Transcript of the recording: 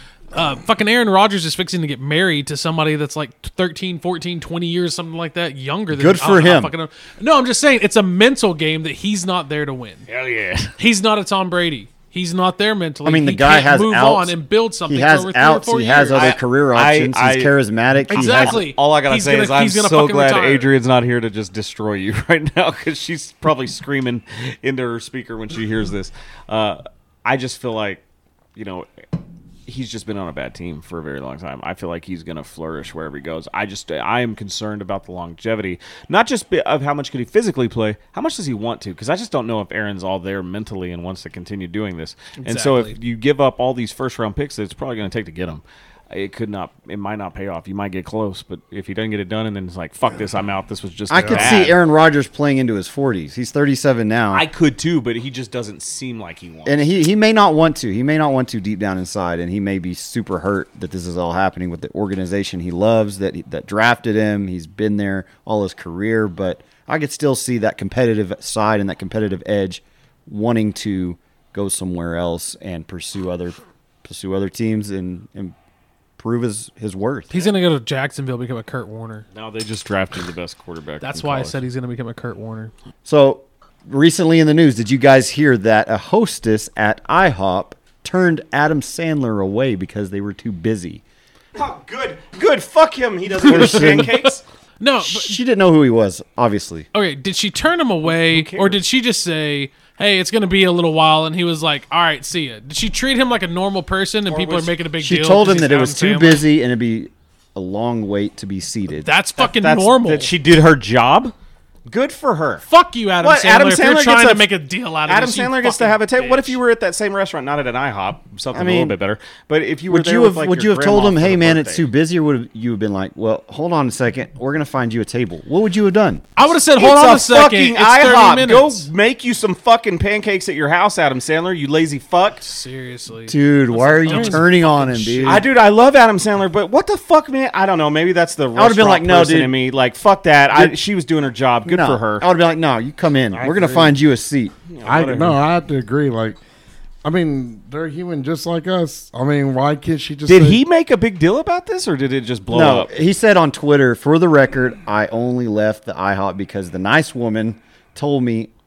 Uh, fucking Aaron Rodgers is fixing to get married to somebody that's like 13, 14, 20 years, something like that, younger than Good I for don't know, I him. fucking- no, I'm just saying it's a mental game that he's not there to win. Hell yeah. He's not a Tom Brady. He's not there mentally. I mean, the He guy can't has move outs. on and build something. he has for over three or outs. four He has years. other I- career I- options. I- he's charismatic. He has- Exactly. All I gotta He's say gonna- is I'm he's gonna so fucking glad retire. Adrian's not here to just destroy you right now because she's probably screaming into her speaker when she hears this. Uh, I just feel like, you know, he's just been on a bad team for a very long time. I feel like he's going to flourish wherever he goes. I just I am concerned about the longevity, not just be- of how much could he physically play, how much does he want to? Because I just don't know if Aaron's all there mentally and wants to continue doing this. And so if Exactly. you give up all these first round picks, that it's probably going to take to get him. It could not. It might not pay off. You might get close, but if he doesn't get it done, and then it's like, "Fuck this, I'm out." This was just. I could bad. see Aaron Rodgers playing into his 40s. He's 37 now. I could too, but he just doesn't seem like he wants. and he, he may not want to. He may not want to deep down inside, and he may be super hurt that this is all happening with the organization he loves that that drafted him. He's been there all his career, but I could still see that competitive side and that competitive edge, wanting to go somewhere else and pursue other pursue other teams and, and prove his his worth. He's going to go to Jacksonville become a Kurt Warner. now they just drafted the best quarterback. That's in why I college. said he's going to become a Kurt Warner. So recently in the news, did you guys hear that a hostess at IHOP turned Adam Sandler away because they were too busy? Oh, good, good. Fuck him. He doesn't want pancakes. No, but She didn't know who he was, obviously. Okay, did she turn him away or did she just say, "Hey, it's going to be a little while," and he was like, "All right, see ya"? Did she treat him like a normal person and people are was- making a big She deal? told him 'cause that he's it was Adam too Sandler? busy and it'd be a long wait to be seated. That's fucking That's normal. That she did her job. Good for her. Fuck you, Adam What? Sandler. Adam if you're Sandler trying gets to a- make a deal out of Adam this, you Sandler gets to fucking have a table. What if bitch. you were at that same restaurant, not at an IHOP, something I a little mean, bit better? But if you were Would there you with, have like, would you your have told him, grandma for "Hey the man, birthday. it's too busy," or would you have been like, "Well, hold on a second, we're gonna find you a table"? What would you have done? I would have said, hold it's on a, a, second. fucking it's 30 IHOP. Go minutes. make you some fucking pancakes at your house, Adam Sandler. You lazy fuck. Seriously. Dude, why are you dumbest turning on him, dude? I dude, I love Adam Sandler, but what the fuck, man? I don't know. Maybe that's the would've been restaurant like, no, person dude. in me. Like, fuck that. I, Dude. she was doing her job. Good No. for her. I would be like, "No, you come in. we're gonna find you a seat." I Whatever. no, I have to agree. Like, I mean, they're human just like us. I mean, why can't she just? Did say- he make a big deal about this, or did it just blow no, up? he said on Twitter, "For the record, I only left the IHOP because the nice woman told me."